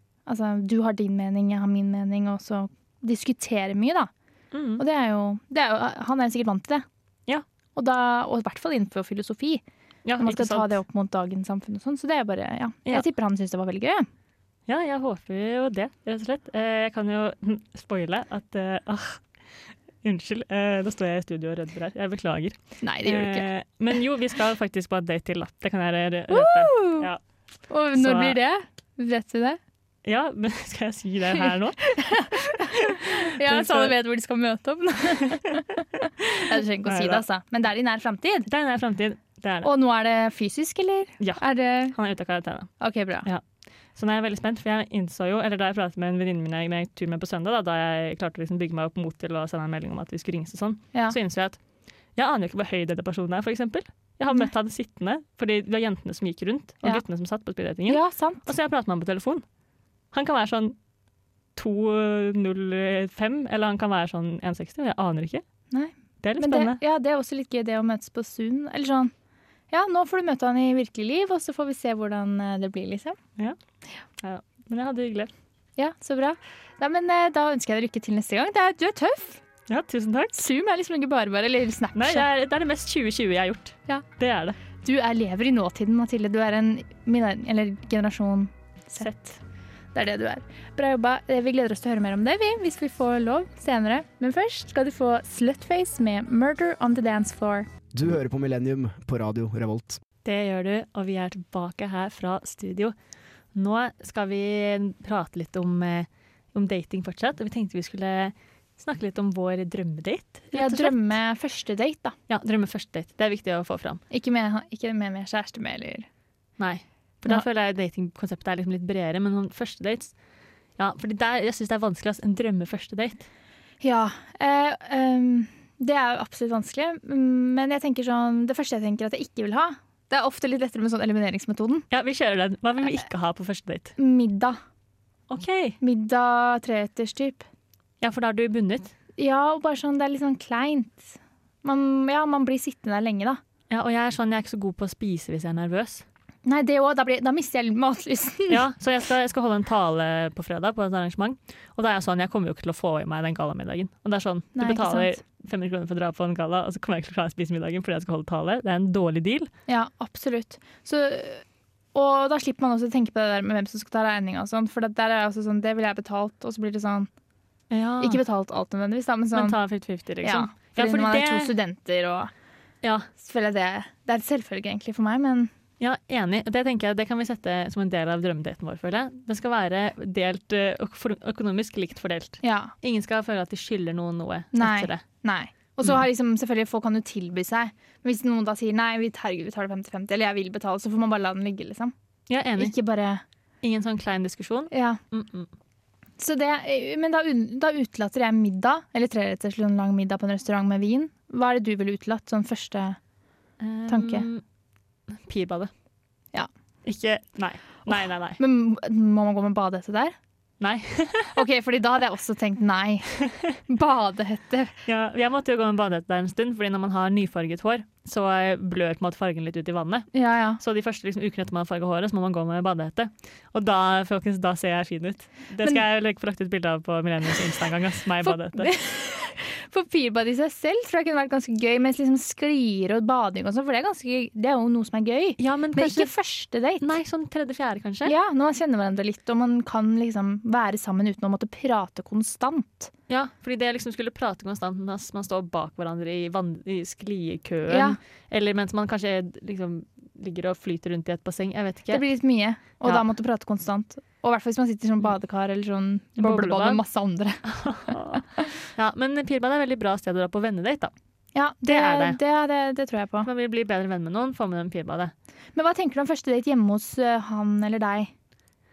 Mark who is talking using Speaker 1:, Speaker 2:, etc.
Speaker 1: Altså, du har din mening, jeg har min mening, og så diskutere mye, da.
Speaker 2: Mm.
Speaker 1: Og det er jo, det er jo Han er sikkert vant til det.
Speaker 2: Ja.
Speaker 1: Og, da, og i hvert fall innenfor filosofi.
Speaker 2: Ja,
Speaker 1: Når man skal
Speaker 2: ikke
Speaker 1: ta
Speaker 2: sant?
Speaker 1: det opp mot dagens samfunn og sånn. Så det er bare Ja.
Speaker 2: Ja.
Speaker 1: Jeg tipper han syntes det var veldig gøy.
Speaker 2: Ja, jeg håper jo det, rett og slett. Eh, Jeg kan jo hm, spoile at eh, ah, Unnskyld, eh, nå står jeg i studio og rødmer her. Jeg beklager.
Speaker 1: Nei, det gjør du ikke.
Speaker 2: Eh, Men jo, vi skal faktisk på en date til, da. Det kan jeg rø- røpe. ja.
Speaker 1: Eh, Og
Speaker 2: Så-
Speaker 1: når blir det? Vet vi det?
Speaker 2: Ja, men skal jeg si det her nå?
Speaker 1: Ja,
Speaker 2: Den
Speaker 1: så alle
Speaker 2: skal-
Speaker 1: vet hvor de skal møte opp. Jeg trenger ikke å si det,
Speaker 2: Neida.
Speaker 1: altså. Men det er i nær framtid.
Speaker 2: Det er nær framtid. Det er det.
Speaker 1: Og nå er det fysisk, eller?
Speaker 2: Ja.
Speaker 1: Er det
Speaker 2: Han er ute av karantene.
Speaker 1: OK, bra.
Speaker 2: Så nå er jeg veldig spent, for jeg innså jo, eller da jeg pratet med en venninne min jeg gikk tur med på søndag, da, da jeg klarte å liksom bygge meg opp mot til å sende en melding om at vi skulle ringes og sånn,
Speaker 1: Ja.
Speaker 2: så innså jeg at jeg aner jo ikke hvor høy denne personen er, for eksempel. Jeg har møtt han sittende, fordi det var jentene som gikk rundt, og
Speaker 1: Ja.
Speaker 2: guttene som satt på speeddatingen.
Speaker 1: ja, sant.
Speaker 2: Og så har jeg pratet med han på telefon. Han kan være sånn 2,05, eller han kan være sånn 1,60, og jeg aner ikke.
Speaker 1: Nei.
Speaker 2: Det er litt
Speaker 1: Men det,
Speaker 2: spennende.
Speaker 1: ja, det er også litt gøy det å møtes på Zoom. Eller sånn. Ja, nå får du møte han i virkelig liv, og så får vi se hvordan eh, det blir, liksom.
Speaker 2: Men jeg hadde det hyggelig.
Speaker 1: Ja, så bra. Nei, men eh, da ønsker jeg deg lykke til neste gang. Det er, du er tøff!
Speaker 2: Ja, tusen takk.
Speaker 1: Zoom er liksom ikke bare bare, eller Snapchat.
Speaker 2: Nei, det er, det er det mest 2020 jeg har gjort.
Speaker 1: Ja.
Speaker 2: Det er det.
Speaker 1: Du er lever i nåtiden, Mathilde. Du er en millenn- eller generasjon Z. Det er det du er. Bra jobba. Eh, Vi gleder oss til å høre mer om det, vi, hvis vi får lov senere. Men først skal du få Slutface med 'Murder on the Dance Floor'.
Speaker 3: Du hører på Millennium på radio Revolt.
Speaker 2: Det gjør du, og vi er tilbake her fra studio. Nå skal vi prate litt om, eh, om dating fortsatt, og vi tenkte vi skulle snakke litt om vår drømmedate. rett
Speaker 1: Ja,
Speaker 2: og slett.
Speaker 1: drømme første date, da.
Speaker 2: Ja, drømme første date. Det er viktig å få fram.
Speaker 1: Ikke med, ikke med, med kjæreste med, eller
Speaker 2: Nei. For da
Speaker 1: Ja.
Speaker 2: føler jeg datingkonseptet er liksom litt bredere, men om første dates ja, fordi der, Jeg syns det er vanskelig. ass, En drømme første date.
Speaker 1: Ja. Eh, ehm, det er jo absolutt vanskelig. mm, Men jeg tenker sånn, det første jeg tenker at jeg ikke vil ha, det er ofte litt lettere med sånn elimineringsmetoden.
Speaker 2: Ja, Vi kjører den. Hva vil vi ikke ha på første date?
Speaker 1: Middag.
Speaker 2: OK.
Speaker 1: Middag treretters type.
Speaker 2: Ja, for da er du bundet.
Speaker 1: Ja, og bare sånn, det er litt sånn kleint. Man, ja, man blir sittende der lenge, da.
Speaker 2: Ja, Og jeg er sånn, jeg er ikke så god på å spise hvis jeg er nervøs.
Speaker 1: Nei, det òg. Da, blir- da mister jeg matlysten.
Speaker 2: Ja, så jeg skal, jeg skal holde en tale på fredag på et arrangement. Og da er jeg sånn, jeg kommer jo ikke til å få i meg den gallamiddagen. Og det er sånn, du
Speaker 1: Nei, ikke
Speaker 2: betaler
Speaker 1: sant.
Speaker 2: 500 kroner for å dra på en galla, og så kommer jeg ikke til å klare å spise middagen fordi jeg skal holde tale. Det er en dårlig deal.
Speaker 1: Ja, absolutt. Så, og da slipper man også å tenke på det der med hvem som skal ta regninga og sånn. For det der er altså sånn, det ville jeg betalt, og så blir det sånn
Speaker 2: Ah.
Speaker 1: Ikke betalt alt nødvendigvis, da, men sånn
Speaker 2: Men ta 50-50, liksom.
Speaker 1: Ja, fordi
Speaker 2: fordi
Speaker 1: når man er to
Speaker 2: det,
Speaker 1: studenter og
Speaker 2: ja,
Speaker 1: så føler jeg det, det er en selvfølge egentlig for meg, men
Speaker 2: ja, enig. Og Det tenker jeg, det kan vi sette som en del av drømmedaten vår, føler jeg. Det skal være delt, eh, øk- for- økonomisk likt fordelt.
Speaker 1: ja.
Speaker 2: Ingen skal føle at de skylder noen noe
Speaker 1: Nei.
Speaker 2: etter det.
Speaker 1: Nei. Og så har liksom, selvfølgelig folk kan jo tilby seg. Men hvis noen da sier nei, vi, herregud, vi tar det 50-50, eller jeg vil betale, så får man bare la den ligge, liksom.
Speaker 2: Jeg er enig.
Speaker 1: Ikke bare
Speaker 2: Ingen sånn klein diskusjon.
Speaker 1: Ja.
Speaker 2: Mm -mm.
Speaker 1: Så det, eh, men da, un- da utelater jeg middag, eller treretters eller en lang middag på en restaurant med vin. Hva er det du ville utelatt? Sånn første
Speaker 2: Um,
Speaker 1: Tanke.
Speaker 2: Pibadet.
Speaker 1: Ja.
Speaker 2: Ikke Nei. Nei, nei, nei.
Speaker 1: Men må man gå med badehette der?
Speaker 2: nei.
Speaker 1: Ok, fordi da hadde jeg også tenkt nei. Badehette.
Speaker 2: Ja, jeg måtte jo gå med badehette der en stund, fordi når man har nyfarget hår, så eh, blør på en måte fargen litt ut i vannet.
Speaker 1: Ja, ja.
Speaker 2: Så de første liksom, ukene etter man har farget håret, så må man gå med badehette. Og da, folkens, da ser jeg fin ut. Det skal jeg legge på lagt ut bilde av på Millenniums Insta en gang. ass. Meg i
Speaker 1: For-
Speaker 2: badehette.
Speaker 1: For pirbad i seg selv tror jeg kunne vært ganske gøy, mens liksom sklier og bading og sånn, for det er, ganske, det er jo noe som er gøy.
Speaker 2: Ja, men
Speaker 1: Men
Speaker 2: kanskje
Speaker 1: ikke første date.
Speaker 2: Nei, sånn tredje-fjerde, kanskje.
Speaker 1: Ja, Når man kjenner hverandre litt, og man kan liksom være sammen uten å måtte prate konstant.
Speaker 2: Ja, fordi det liksom skulle prate konstant mens man står bak hverandre i, vann, i skliekøen.
Speaker 1: Ja.
Speaker 2: Eller mens man kanskje liksom ligger og flyter rundt i et basseng. Jeg vet ikke.
Speaker 1: Det blir litt mye, og
Speaker 2: Ja.
Speaker 1: da måtte prate konstant. Og i hvert fall hvis man sitter i sånn badekar eller sånn boblebad
Speaker 2: Boblebad.
Speaker 1: med masse andre.
Speaker 2: Ja, men Pirbad er et veldig bra sted å dra på vennedate. da.
Speaker 1: Ja, det, det,
Speaker 2: er det.
Speaker 1: det, det tror jeg på.
Speaker 2: Man vil bli bedre venn med noen, få med dem Pirbadet.
Speaker 1: Men hva tenker du om første date hjemme hos eh, han eller deg?